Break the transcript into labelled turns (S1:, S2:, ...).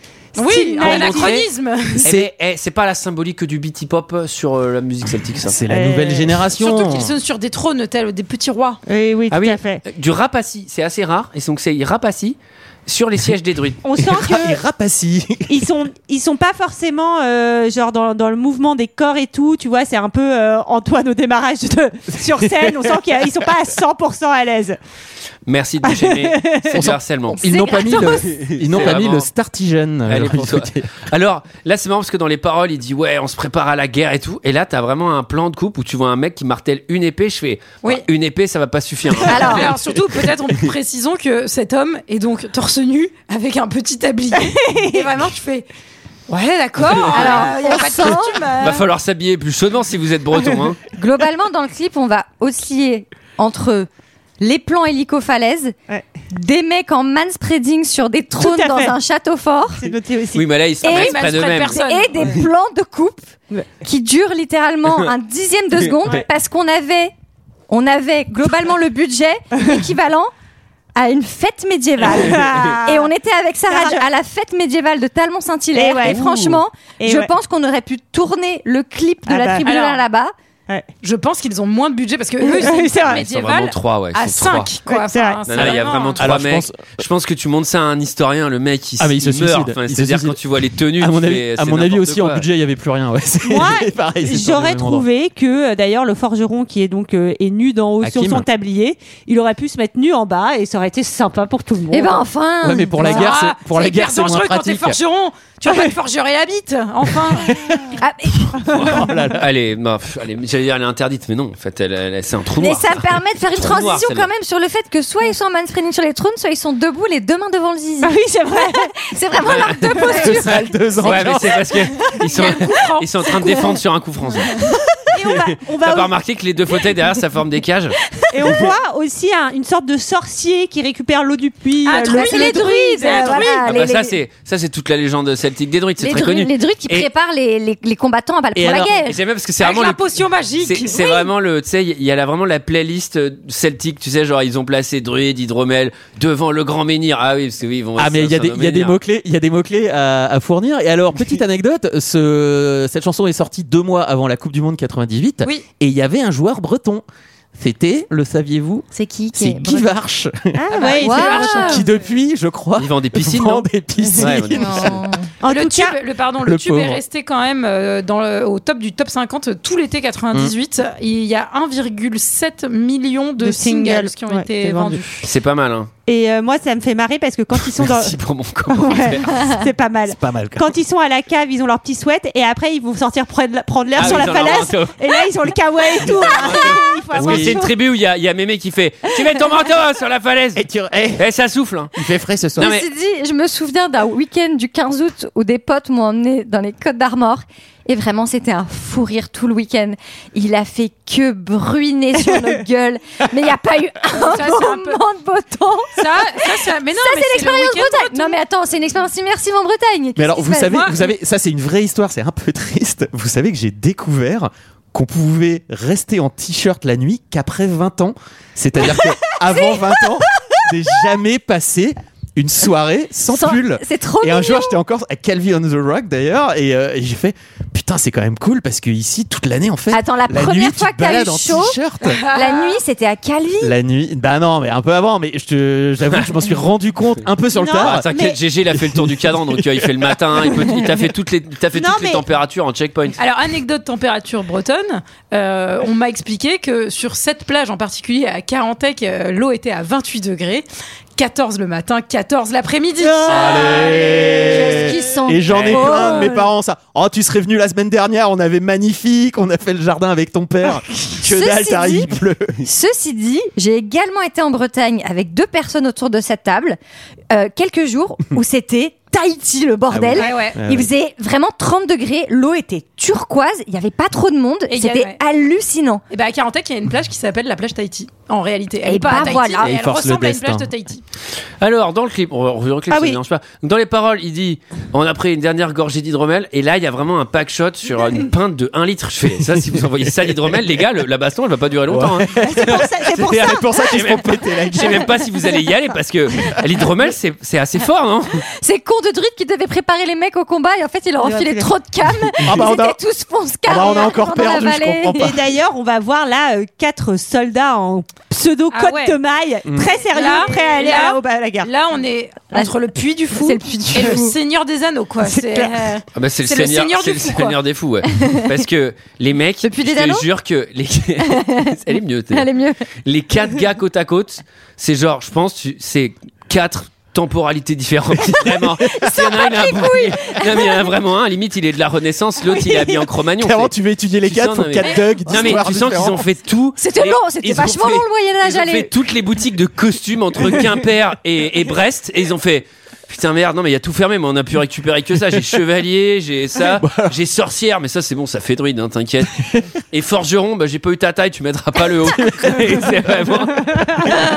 S1: Oui,
S2: Style
S1: un
S3: Nike.
S1: anachronisme.
S3: Eh ben, eh, C'est pas la symbolique que du beat hip hop sur euh, la musique celtique, ça.
S4: C'est la
S2: Euh,
S4: nouvelle génération.
S1: Surtout qu'ils sont sur des trônes, tels des petits rois.
S2: Oui, oui, tout
S3: Ah oui.
S2: à fait.
S3: Euh, Du rapaci, c'est assez rare. Et donc c'est rapaci sur les sièges des druides.
S2: On sent
S4: Et
S2: que
S4: Rapassi.
S2: ils sont ils sont pas forcément euh, genre dans, dans le mouvement des corps et tout, tu vois, c'est un peu euh, Antoine au démarrage de, sur scène, on sent qu'ils sont pas à 100% à l'aise.
S3: Merci de déchaîner. C'est du harcèlement.
S4: Ils n'ont pas mis le, ils n'ont
S3: C'est
S4: pas mis
S3: vraiment-
S4: le Startigen. euh,
S3: Allez,
S4: leur
S3: pour toi.
S4: côté.
S3: Alors là, c'est marrant parce que dans les paroles, il dit ouais, on se prépare à la guerre et tout. Et là, t'as vraiment un plan de coupe où tu vois un mec qui martèle une épée. Je fais
S1: Oui.
S3: ah, une épée, ça va pas suffire. hein.
S5: Alors,
S1: Alors surtout, peut-être en précisons que cet homme est donc torse nu avec un petit tablier. Et vraiment, tu fais. Ouais, d'accord.
S5: Alors,
S1: Alors, il y a
S5: on
S1: pas de
S5: sent-
S1: costume. euh.
S3: Va falloir s'habiller plus chaudement si vous êtes breton. Hein.
S5: globalement, dans le clip, on va osciller entre les plans hélico-falaises,
S2: Ouais.
S5: des mecs en manspreading sur des trônes
S2: à
S5: dans
S2: fait.
S5: un château fort.
S2: C'est noté aussi.
S3: Oui, mais là, ils se
S5: Et-
S3: prennent
S1: Bah,
S3: près
S1: se prennent
S3: d'eux-mêmes.
S1: personne.
S5: et des
S1: Ouais.
S5: plans de coupe
S2: Ouais.
S5: qui durent littéralement un dixième de seconde parce qu'on avait, on avait globalement le budget équivalent à une fête
S2: Ah,
S5: médiévale. Et on était avec Sarah Jo- à la fête médiévale de Talmont-Saint-Hilaire. Et,
S2: Et Eh ouais.
S5: franchement,
S2: Et
S5: je
S2: ouais.
S5: pense qu'on aurait pu tourner le clip de
S2: Ah
S5: la
S2: bah.
S5: tribu de
S1: Alors.
S5: Lin là-bas.
S1: Je pense qu'ils ont moins de budget parce que eux, c'est une
S2: C'est
S1: salle
S2: vrai.
S3: Ils sont vraiment
S1: médiévale
S3: trois, ouais. ils
S1: à
S3: sont trois.
S1: 5 quoi.
S2: Ouais, c'est
S1: Enfin,
S2: vrai.
S1: c'est
S3: Non, non, il y a vraiment trois
S4: Alors, je
S3: mecs.
S4: pense-
S3: Je pense que tu montres ça à un historien, le mec, il,
S4: Ah, mais il se
S3: meurt.
S4: suicide.
S3: Enfin,
S4: Il se
S3: C'est-à-dire
S4: suicide.
S3: quand tu vois les tenues,
S4: À mon
S3: tu
S4: avis,
S3: fais-
S4: à
S3: c'est
S4: mon avis
S3: n'importe
S4: aussi,
S3: quoi.
S4: en budget, il y avait plus rien. Ouais, c'est-
S2: Moi,
S4: pareil, c'est sur le
S2: J'aurais
S4: même endroit.
S2: trouvé que euh, d'ailleurs le forgeron qui est donc euh, est nu d'en haut sur
S4: Hakim.
S2: son tablier, il aurait pu se mettre nu en bas et ça aurait été sympa pour tout le monde.
S5: Et ben enfin
S4: Ouais, mais pour la
S1: Ah,
S4: guerre, c'est pour la
S1: hyper
S4: guerre, c'est moins
S1: dangereux quand t'es
S4: pratique.
S1: forgeron. Tu vas pas te forgerer à bite. Enfin,
S5: Ah, et-
S4: Oh
S3: Allez, non, pff, allez, j'allais dire, elle est interdite, mais non, en fait, elle, elle- c'est un trou
S5: Mais
S3: noir.
S5: ça permet de faire une
S3: Trou noir,
S5: transition
S3: celle-là.
S5: quand même sur le fait que soit ils sont en manspreading sur les trônes, soit ils sont debout les deux mains devant le zizi.
S2: Ah oui, c'est vrai.
S5: C'est vraiment leurs deux
S4: Deux
S5: postures.
S4: salles, deux ans.
S3: Ouais, mais c'est parce que ils sont, ils sont en train de défendre sur un coup français.
S2: Et on va, on va
S3: T'as
S2: au-
S3: pas remarqué que les deux fauteuils derrière ça forme des cages
S2: Et on voit aussi un- une sorte de sorcier qui récupère l'eau du puits.
S1: Ah,
S2: euh,
S1: trop
S2: l'eau-
S1: bien.
S5: C'est les
S1: druides,
S5: druides.
S1: les
S5: euh, voilà,
S3: Ah
S5: les-
S3: bah ça
S5: les-
S3: c'est ça c'est toute la légende celtique des druides, c'est
S5: les
S3: très
S5: druides-
S3: connu.
S5: les druides qui
S3: Et-
S5: préparent les, les, les combattants à battre
S3: Et
S5: pour la
S3: alors-
S5: guerre.
S3: et j'aime bien parce que c'est
S1: Avec
S3: vraiment
S1: la
S3: le-
S1: potion magique.
S3: C'est c'est vraiment le, tu sais, il y a la- vraiment la playlist euh, celtique, tu sais, genre ils ont placé druide, hydromel devant le grand menhir. Ah oui, parce que oui, ils vont.
S4: Ah mais il y a
S3: c'est
S4: des
S3: un
S4: il y a des
S3: menhir.
S4: mots clés il y a des mots clés à, à fournir et alors petite anecdote ce cette chanson est sortie deux mois avant la Coupe du Monde 98
S1: Oui.
S4: et il y avait un joueur breton c'était le saviez-vous
S5: C'est qui qui
S4: c'est
S5: est breton
S4: Guivarch
S2: Ah,
S1: bah,
S2: ouais, il
S5: Wow.
S2: fait marche.
S4: qui depuis je crois
S3: Ils vendent des piscines.
S4: vend
S3: non
S4: des piscines.
S3: Ouais, on est-
S5: Non.
S2: En
S1: le
S2: tout
S1: tube,
S2: cas,
S1: le pardon, le,
S4: le
S1: tube est
S4: pauvre.
S1: resté quand même euh, dans le- au top du top 50 euh, tout l'été 98.
S5: Mmh.
S1: Il y a 1,7 million de,
S2: De
S1: singles,
S2: singles
S1: qui ont
S2: ouais,
S1: été
S2: qui étaient vendus.
S1: vendus.
S3: C'est pas mal. Hein.
S2: et euh, moi, ça me fait marrer parce que quand ils sont dans.
S3: Merci pour mon commentaire.
S2: Ouais, c'est pas mal.
S4: c'est pas mal quand
S2: Quand ils sont à la cave, ils ont leur petit sweat et après ils vont sortir prendre prendre l'air
S3: Ah
S2: sur
S3: oui,
S2: la
S3: dans leur
S2: falaise
S3: manteau.
S2: et là ils ont le kawaii et tout. hein. Il faut
S3: Parce
S2: avoir
S3: que c'est une
S2: chaud.
S3: tribu où il y a, il y a Mémé qui fait Tu mets ton manteau hein, sur la falaise
S4: et tu... eh,
S3: Eh, ça souffle hein.
S4: il fait frais ce soir
S3: Non, mais-
S5: Ceci dit, je me souviens d'un week-end du 15 août où des potes m'ont emmené dans les Côtes d'Armor. Et vraiment, c'était un fou rire tout le week-end. Il a fait que bruiner sur nos gueules. Mais il n'y a pas eu un
S1: Ça, c'est un
S5: moment
S1: peu-
S5: de beau temps.
S1: Ça, ça, ça, mais non,
S5: Ça,
S1: mais
S5: c'est l'expérience
S1: le week-end
S5: Bretagne. Non, mais attends, c'est une expérience immersive en Bretagne.
S4: Mais
S5: Qu'est-ce
S4: alors,
S5: qui se
S4: vous
S5: passe
S4: savez,
S1: Moi-
S4: vous savez, ça c'est une vraie histoire, c'est un peu triste. Vous savez que j'ai découvert qu'on pouvait rester en t-shirt la nuit qu'après 20 ans. C'est-à-dire qu'avant 20 ans, j'ai jamais passé une soirée sans,
S5: Sans-
S4: pull.
S5: C'est trop
S4: Et un
S5: mignon.
S4: jour, j'étais encore à Calvi on the Rock d'ailleurs, et, euh, et j'ai fait putain, c'est quand même cool parce que ici, toute l'année en fait,
S5: Attends, la,
S4: la
S5: première
S4: nuit,
S5: fois
S4: tu
S5: que
S4: te
S5: t'as
S4: balades
S5: eu
S4: en
S5: chaud,
S4: t-shirt.
S5: la nuit, c'était à Calvi.
S4: La nuit, bah non, mais un peu avant, mais je te- j'avoue que je m'en suis rendu compte un peu sur le
S2: Non,
S4: tard.
S3: Ah, T'inquiète,
S2: mais-
S3: GG il a fait le tour du cadran, donc euh, il fait le matin, il, peut, il t'a fait toutes les, il t'a fait
S2: Non,
S3: toutes les
S2: mais-
S3: températures en checkpoint.
S1: Alors, anecdote température bretonne, euh, on m'a expliqué que sur cette plage en particulier à Carantec, euh, l'eau était à 28 degrés, 14 le matin, 14 l'après-midi.
S5: Ah,
S4: Allez
S5: Qu'est-ce qu'ils sont
S4: Et j'en ai
S5: drôles.
S4: plein de mes parents, ça. Oh, tu serais venu la semaine dernière, on avait magnifique, on a fait le jardin avec ton père. Que dalle,
S5: Ceci
S4: t'arrives,
S5: dit-
S4: il pleut.
S5: Ceci dit, j'ai également été en Bretagne avec deux personnes autour de cette table euh, quelques jours où c'était Tahiti le bordel.
S1: Ouais, ouais.
S4: Ah
S5: Il
S4: oui.
S5: faisait vraiment 30 degrés, l'eau était turquoise, il n'y avait pas trop de monde,
S1: Et il y a-
S5: c'était
S1: ouais.
S5: hallucinant.
S1: Et bah à Carantec, il y a une plage qui s'appelle la plage Tahiti. En réalité, elle
S5: Eh
S1: est pas
S5: bah
S1: à Tahiti,
S5: voilà.
S1: mais
S4: Et il
S1: elle
S4: force le
S1: ressemble à une
S4: destin.
S1: plage de Tahiti.
S3: Alors, dans le clip, on revient au clip,
S2: Ah
S3: ça ne
S2: oui.
S3: dérange pas. Dans les paroles, il dit On a pris une dernière gorgée d'hydromel, et là, il y a vraiment un pack shot sur une pinte de 1 litre. Je fais ça, si vous envoyez ça à l'hydromel, les gars, le- la baston, elle va pas durer longtemps. hein.
S2: C'est pour ça- c'est pour ça.
S4: C'est pour ça qu'ils se
S5: Eh
S4: font
S3: même-
S5: ben,
S4: péter la
S3: Je sais
S4: gueule.
S3: même pas si vous allez y aller parce que l'hydromel, c'est c'est assez fort, non
S5: Ces cons de druides qui devaient préparer les mecs au combat et en fait ils leur ont
S2: Il a
S5: filé
S2: filé.
S5: trop de cam,
S4: Ah bah,
S5: ils
S4: on a-
S5: étaient tous fonce
S4: Ah
S5: cam.
S4: bah, on a encore
S5: dans la
S4: perdu, je
S5: vallée.
S4: comprends pas.
S2: Et d'ailleurs, on va voir là euh, quatre soldats en pseudo
S1: Ah
S2: côte
S1: ouais.
S2: de maille,
S3: Mm.
S2: très sérieux,
S1: Là,
S2: prêts à aller
S1: là,
S2: à, au- à la gare.
S1: Là, on est entre le puits du fou
S5: C'est le Puy du
S1: et le
S5: Fou.
S1: Seigneur des Anneaux, quoi.
S2: C'est
S1: C'est
S2: clair.
S1: euh,
S3: Ah bah, c'est le
S1: C'est le
S3: seigneur,
S1: seigneur
S3: c'est
S1: du
S3: le
S1: fou, quoi.
S3: seigneur des fous, ouais. Parce que les mecs, je
S5: Depuis des
S3: te
S5: anneaux
S3: jure que les, elle est mieux. t'es-
S5: Elle est mieux.
S3: Les quatre gars côte à côte, c'est genre, je pense, tu- c'est quatre temporalités différentes. Vraiment. Il y en a un, il a un- Non, mais il y en a vraiment un. Limite, il est de la Renaissance. L'autre, il est habillé en Cro-Magnon.
S4: Clairement,
S3: C'est-
S4: tu veux étudier les
S3: tu
S4: quatre,
S3: sens,
S4: faut
S3: non, mais-
S4: quatre Doug,
S3: Non, mais
S4: d'histoires
S3: tu sens qu'ils ont
S4: différentes.
S3: fait tout.
S5: C'était
S3: Et-
S5: long, c'était
S3: ils ont
S5: vachement
S3: fait-
S5: long le Moyen-Âge.
S3: Ils ont fait
S5: Allez,
S3: toutes les boutiques de costumes entre Quimper et, et Brest et ils ont fait putain merde non mais il y a tout fermé mais on a pu récupérer que ça j'ai chevalier j'ai ça j'ai sorcière mais ça c'est bon ça fait druide hein, t'inquiète et forgeron bah j'ai pas eu ta taille tu mettras pas le haut Et c'est vraiment